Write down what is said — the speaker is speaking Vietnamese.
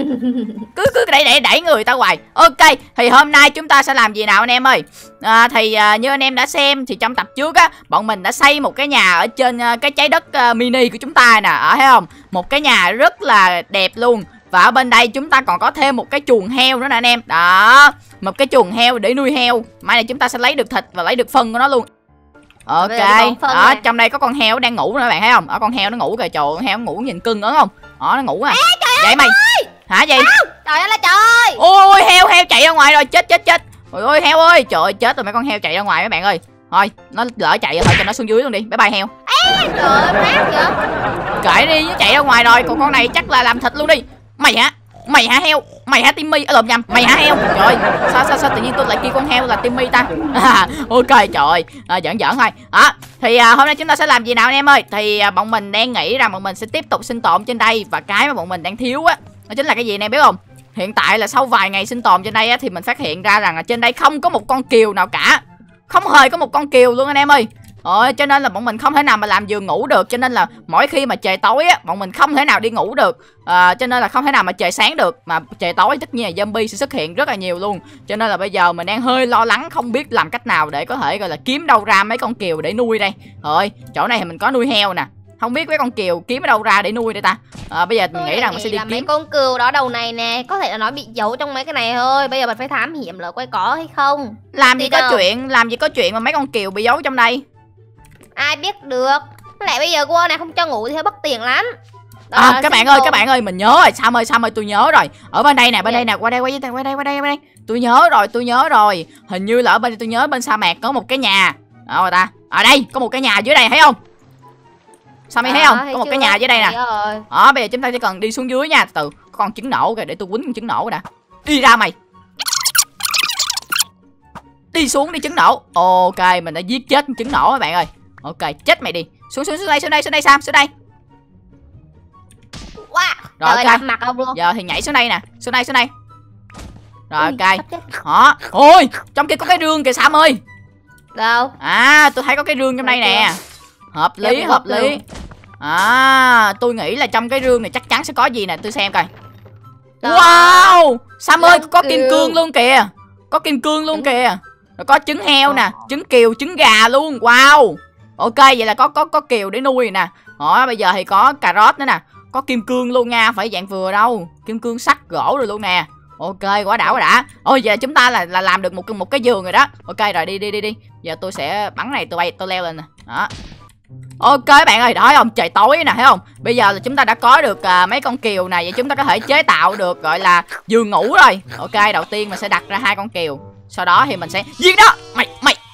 Cứ cứ đẩy đẩy đẩy người ta hoài. Ok thì hôm nay chúng ta sẽ làm gì nào anh em ơi? À, Thì à, như anh em đã xem Thì trong tập trước á Bọn mình đã xây một cái nhà ở trên à, cái trái đất à, mini của chúng ta nè. Ở thấy không? Một cái nhà rất là đẹp luôn và ở bên đây chúng ta còn có thêm một cái chuồng heo nữa nè anh em. Đó Một cái chuồng heo để nuôi heo. Mai này chúng ta sẽ lấy được thịt và lấy được phân của nó luôn. Ok Đó trong đây có con heo đang ngủ nữa các bạn thấy không? Ở con heo nó ngủ kìa trời con heo nó ngủ nhìn cưng đó không? Đó nó ngủ à. Vậy mày. Hả gì Trời ơi là trời Ôi heo heo chạy ra ngoài rồi chết chết chết. Ôi ôi heo ơi trời ơi chết rồi mấy con heo chạy ra ngoài các bạn ơi. Thôi nó lỡ chạy rồi thôi cho nó xuống dưới luôn đi. Bye bye heo. Ê trời ơi rác vậy. Kệ đi nó chạy ra ngoài rồi Còn con này chắc là làm thịt luôn đi mày hả? Mày hả heo? Mày hả timmy? Ở lộn nhầm. Mày hả heo? Trời sao sao sao tự nhiên tôi lại kêu con heo là timmy ta? À, ok trời à, giỡn giỡn thôi. Đó thì à, hôm nay chúng ta sẽ làm gì nào anh em ơi? Thì à, bọn mình đang nghĩ rằng bọn mình sẽ tiếp tục sinh tồn trên đây và cái mà bọn mình đang thiếu á đó chính là cái gì nè biết không? Hiện tại là sau vài ngày sinh tồn trên đây á thì mình phát hiện ra rằng là trên đây không có một con kiều nào cả. Không hề có một con kiều luôn anh em ơi. Ôi, cho nên là bọn mình không thể nào mà làm giường ngủ được. Cho nên là mỗi khi mà trời tối á Bọn mình không thể nào đi ngủ được. À, Cho nên là không thể nào mà trời sáng được. Mà trời tối tất nhiên là zombie sẽ xuất hiện rất là nhiều luôn. Cho nên là bây giờ mình đang hơi lo lắng Không biết làm cách nào để có thể gọi là kiếm đâu ra mấy con kiều để nuôi đây. Rồi, chỗ này thì mình có nuôi heo nè. Không biết mấy con kiều kiếm ở đâu ra để nuôi đây ta? À, bây giờ mình nghĩ rằng mình sẽ đi kiếm mấy con cừu đó đầu này nè có thể là nó bị giấu trong mấy cái này thôi. Bây giờ mình phải thám hiểm là quay có hay không? Làm gì có chuyện làm gì có chuyện mà mấy con kiều bị giấu trong đây ai biết được. Lại bây giờ cô này không cho ngủ thì hơi bất tiền lắm. Đó à, các bạn ơi các bạn ơi mình nhớ rồi. Sam ơi sam ơi tôi nhớ rồi. Ở bên đây nè bên yeah. đây nè qua đây qua đây qua đây qua đây qua đây. Tôi nhớ rồi tôi nhớ rồi. Hình như là ở bên tôi nhớ bên sa mạc có một cái nhà. Đâu rồi ta. Ở đây có một cái nhà dưới đây thấy không? Sao mày à, thấy không có một cái nhà dưới đây nè. đó bây giờ chúng ta chỉ cần đi xuống dưới nha. Từ con trứng nổ kìa để tôi quýnh con trứng nổ nè. Đi ra mày. Đi xuống đi trứng nổ. Ok mình đã giết chết con trứng nổ các bạn ơi ok chết mày đi. Xuống xuống xuống đây xuống đây xuống đây sam xuống đây. Wow. rồi Trời ok. mặt ông luôn. giờ thì nhảy xuống đây nè. Xuống đây xuống đây. Rồi Ui, ok. đó. Ôi trong kia có cái rương kìa sam ơi. Đâu? À tôi thấy có cái rương trong đây nè. hợp lý hợp lý. à tôi nghĩ là trong cái rương này chắc chắn sẽ có gì nè. Tôi xem coi. Wow! Sam ơi có kim cương luôn kìa. Có kim cương luôn kìa. Rồi có trứng heo nè trứng kiều trứng gà luôn. Wow ok vậy là có có có kiều để nuôi nè. Đó bây giờ thì có cà rốt nữa nè. Có kim cương luôn nha phải dạng vừa đâu. Kim cương sắt gỗ rồi luôn nè. Ok quá đã quá đã. Ôi giờ chúng ta là là làm được một một cái giường rồi đó. Ok rồi đi đi đi đi. Giờ tôi sẽ bắn này tôi bay tôi leo lên nè. Đó. Ok bạn ơi, đó không? Trời tối nè, thấy không? Bây giờ là chúng ta đã có được à, mấy con kiều này Vậy chúng ta có thể chế tạo được gọi là giường ngủ rồi. Ok, đầu tiên mình sẽ đặt ra hai con kiều. Sau đó thì mình sẽ Giết đó! Mày, mày,